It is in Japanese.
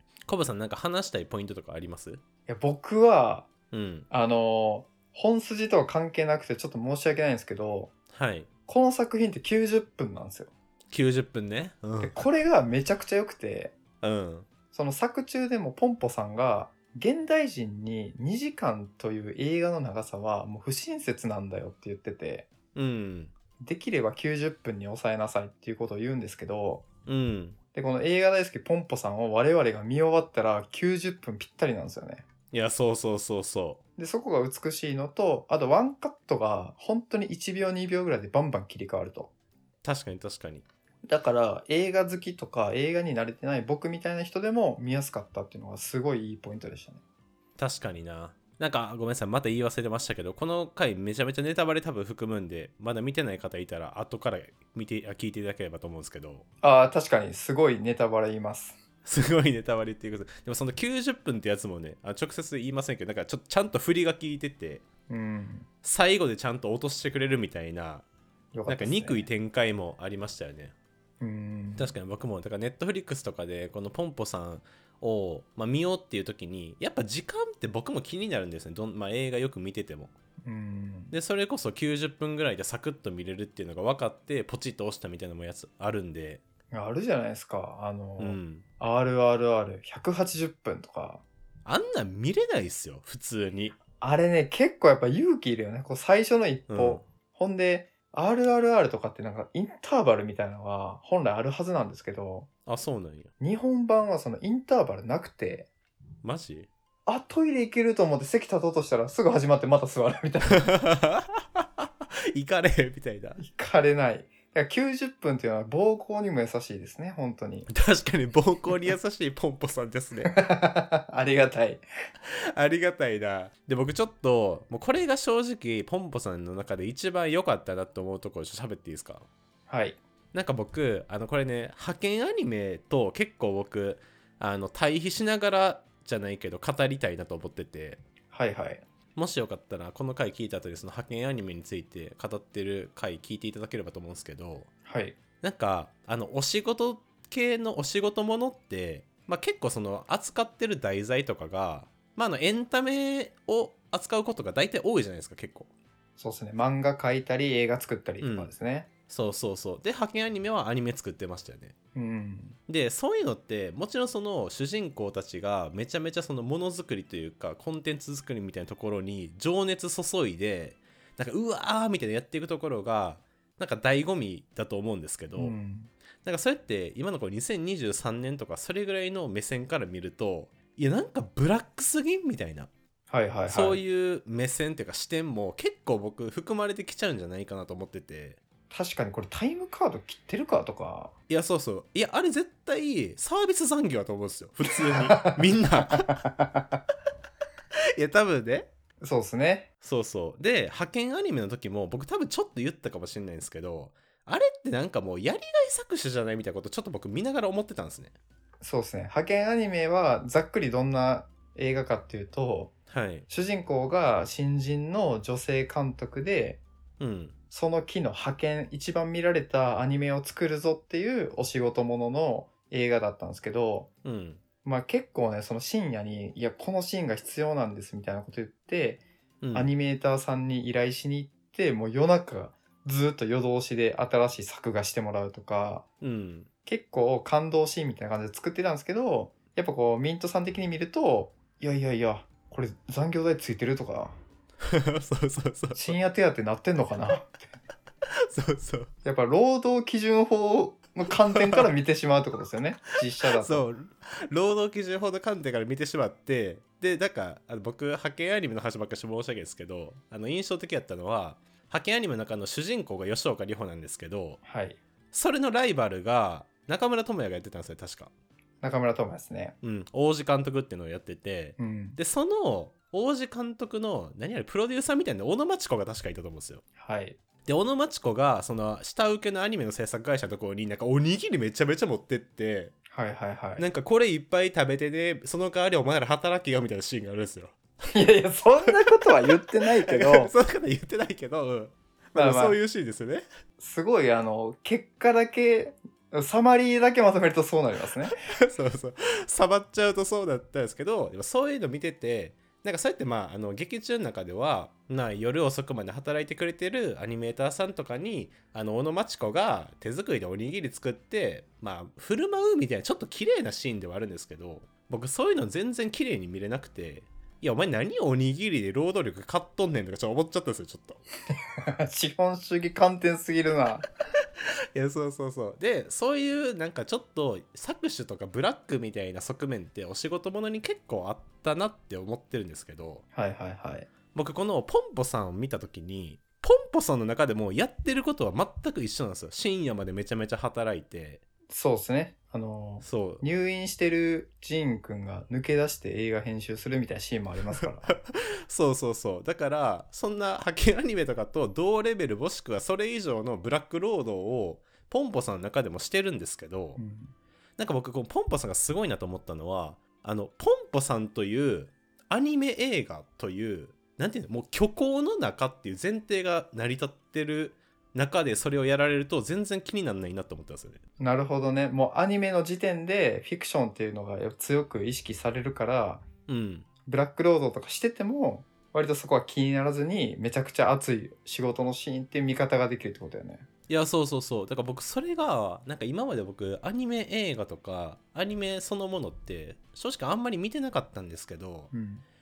コブさんなんか話したいポイントとかありますや僕はうんあのー本筋とは関係なくてちょっと申し訳ないんですけどはいこの作品って90分なんですよ。 90分ねうでん、これがめちゃくちゃ良くて、うん、その作中でもポンポさんが現代人に2時間という映画の長さはもう不親切なんだよって言っててうんできれば90分に抑えなさいっていうことを言うんですけどうんでこの映画大好きポンポさんを我々が見終わったら90分ぴったりなんですよね。いやそうそうそうそでそこが美しいのとあとワンカットが本当に1秒2秒ぐらいでバンバン切り替わると。う確かに確かにだから映画好きとか映画に慣れてない僕みたいな人でも見やすかったっていうのがすごいいいポイントでしたね。確かにななんかごめんなさいまた言い忘れてましたけどこの回めちゃめちゃネタバレ多分含むんでまだ見てない方いたら後から見てあ聞いていただければと思うんですけどああ確かにすごいネタバレ言います。すごいネタバレっていうことでもその90分ってやつもねあ直接言いませんけどなんかちょちゃんと振りが効いててうん。最後でちゃんと落としてくれるみたいなよかなっんたでかすね憎い展開もありましたよねうん。確かに僕もだからネットフリックスとかでこのポンポさんを、まあ、見ようっていう時にやっぱ時間って僕も気になるんですねどん、まあ、映画よく見ててもうん。でそれこそ90分ぐらいでサクッと見れるっていうのが分かってポチッと押したみたいなのもやつあるんであるじゃないですか。あの、うん RRR180 分とか。あんなん見れないっすよ普通に、あれね、結構やっぱ勇気いるよね。こう最初の一歩。うんほんで、RRR とかってなんかインターバルみたいなのが本来あるはずなんですけど、あそうなんや日本版はそのインターバルなくて、マジあ、トイレ行けると思って席立とうとしたらすぐ始まってまた座るみたいな。 行かれみたいな。行かれない。だから90分っていうのは暴行にも優しいですね、本当に確かに暴行に優しいポンポさんです ね ありがたい。ありがたいな。で、僕ちょっと、もうこれが正直、ポンポさんの中で一番良かったなと思うところ、ちょっと喋っていいですかはい。なんか僕、あの、これね、派遣アニメと結構僕、あの、対比しながらじゃないけど、語りたいなと思ってて、はいはい。もしよかったら、この回聞いた後に、その派遣アニメについて語ってる回聞いていただければと思うんですけど、はい。なんかあのお仕事系のお仕事ものって、まあ、結構その扱ってる題材とかが、まあ、あのエンタメを扱うことが大体多いじゃないですか結構そうですね。漫画描いたり、映画作ったりとかですね。そうそうそうで派遣アニメはアニメ作ってましたよねうん。でそういうのってもちろんその主人公たちがめちゃめちゃそのものづくりというかコンテンツ作りみたいなところに情熱注いでなんかうわーみたいなやっていくところがなんか醍醐味だと思うんですけど、うんなんかそれって今のこう2023年とかそれぐらいの目線から見るといやなんかブラックすぎんみたいな、はいはいはい。そういう目線っていうか視点も結構僕含まれてきちゃうんじゃないかなと思ってて確かにこれタイムカード切ってるかとか。いやそうそういやあれ絶対サービス残業だと思うんですよ普 通にみんないや多分ねそうですね。そうそうで派遣アニメの時も僕多分ちょっと言ったかもしれないんですけどあれってなんかもうやりがい搾取じゃないみたいなことちょっと僕見ながら思ってたんですねそうですね。派遣アニメはざっくりどんな映画かっていうと、はい主人公が新人の女性監督で、うんその期の派遣、一番見られたアニメを作るぞっていうお仕事ものの映画だったんですけど、うんまあ結構ね、その深夜に、いや、このシーンが必要なんですみたいなこと言って、うんアニメーターさんに依頼しに行ってもう夜中ずっと夜通しで新しい作画してもらうとかうん、 結構感動シーンみたいな感じで作ってたんですけどやっぱこうミントさん的に見るといやいやいやこれ残業代ついてるとかそうそうそう深夜手当なってんのか なそうそうやっぱ労働基準法の観点から見てしまうってことですよね実写だと。 そう労働基準法の観点から見てしまってでなんかあの僕派遣アニメの話ばっかりして申し訳ないですけどあの印象的やったのは派遣アニメの中の主人公が吉岡里帆なんですけどはいそれのライバルが中村倫也がやってたんですよ確か、中村智也ですね。うん、王子監督っていうのをやっててうん、でその王子監督の何やらプロデューサーみたいな小野真知子が確かいたと思うんですよはいで小野真知子がその下請けのアニメの制作会社のところになんかおにぎりめちゃめちゃ持ってってはいはいはなんかこれいっぱい食べてねその代わりお前ら働けよみたいなシーンがあるんですよ。い。いやいやそんなことは言ってない けど そんなこと言ってないけど、うんまあまあでもそういうシーンですよね。すごいあの結果だけサマリーだけまとめると そうなりますね。 そうそう。さばっちゃうとそうだったんですけどでもそういうの見ててなんかそうやってまああの劇中の中ではな夜遅くまで働いてくれてるアニメーターさんとかにあの小野真知子が手作りでおにぎり作ってまあ振る舞うみたいなちょっと綺麗なシーンではあるんですけど僕そういうの全然綺麗に見れなくていやお前何おにぎりで労働力買っとんねんとかちょっと思っちゃったんですよちょっと。資本主義観点すぎるな。いやそうそうそうでそういうなんかちょっと搾取とかブラックみたいな側面ってお仕事ものに結構あったなって思ってるんですけどはいはいはい。僕このポンポさんを見た時にポンポさんの中でもやってることは全く一緒なんですよ深夜までめちゃめちゃ働いてそうですね。あのーそう入院してるジーンくんが抜け出して映画編集するみたいなシーンもありますから。そうそうそうだからそんな派遣アニメとかと同レベルもしくはそれ以上のブラック労働をポンポさんの中でもしてるんですけど、 うんなんか僕このポンポさんがすごいなと思ったのはあのポンポさんというアニメ映画というなんていうのもう虚構の中っていう前提が成り立ってる中でそれをやられると全然気にならないなと思ったんですよね。なるほどね。もうアニメの時点でフィクションっていうのがやっぱ強く意識されるから、うん、ブラックロードとかしてても、割とそこは気にならずに、めちゃくちゃ熱い仕事のシーンっていう見方ができるってことだよね。いやそうそうそうだから僕それがなんか今まで僕アニメ映画とかアニメそのものって正直あんまり見てなかったんですけどうん。